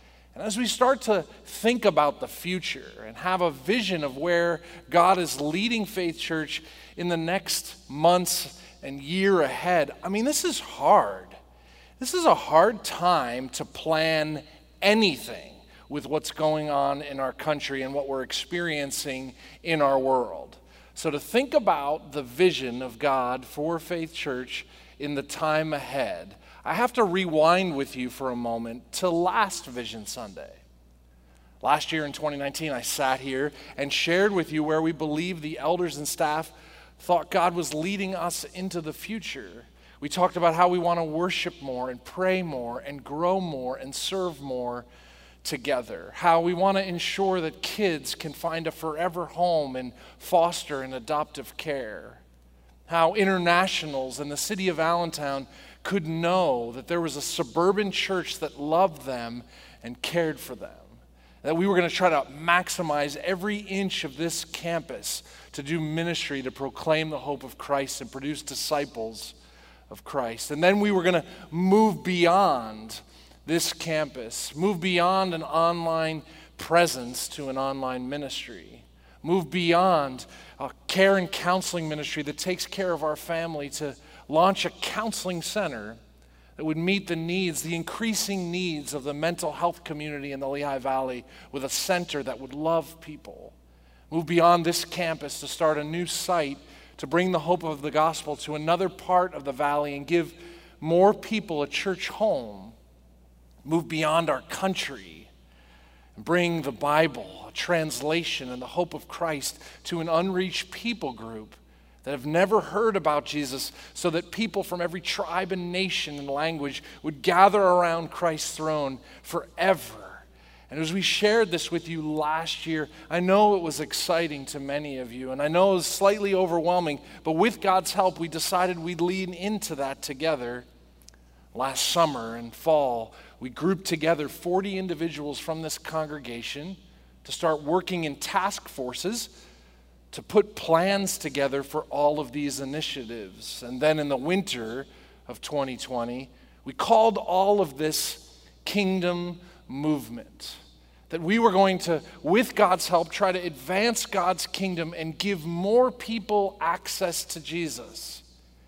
And as we start to think about the future and have a vision of where God is leading Faith Church in the next months and year ahead, I mean, this is hard. This is a hard time to plan anything with what's going on in our country and what we're experiencing in our world. So, to think about the vision of God for Faith Church in the time ahead, I have to rewind with you for a moment to last Vision Sunday. Last year in 2019, I sat here and shared with you where we believe the elders and staff thought God was leading us into the future. We talked about how we want to worship more and pray more and grow more and serve more together. How we want to ensure that kids can find a forever home in foster and adoptive care. How internationals in the city of Allentown could know that there was a suburban church that loved them and cared for them. That we were going to try to maximize every inch of this campus to do ministry, to proclaim the hope of Christ and produce disciples of Christ. And then we were going to move beyond this campus, move beyond an online presence to an online ministry, move beyond a care and counseling ministry that takes care of our family to launch a counseling center that would meet the needs, the increasing needs of the mental health community in the Lehigh Valley with a center that would love people. Move beyond this campus to start a new site to bring the hope of the gospel to another part of the valley and give more people a church home. Move beyond our country and bring the Bible, translation, and the hope of Christ to an unreached people group that have never heard about Jesus, so that people from every tribe and nation and language would gather around Christ's throne forever. And as we shared this with you last year, I know it was exciting to many of you, and I know it was slightly overwhelming, but with God's help, we decided we'd lean into that together. Last summer and fall, we grouped together 40 individuals from this congregation to start working in task forces to put plans together for all of these initiatives. And then in the winter of 2020, we called all of this kingdom movement. That we were going to, with God's help, try to advance God's kingdom and give more people access to Jesus.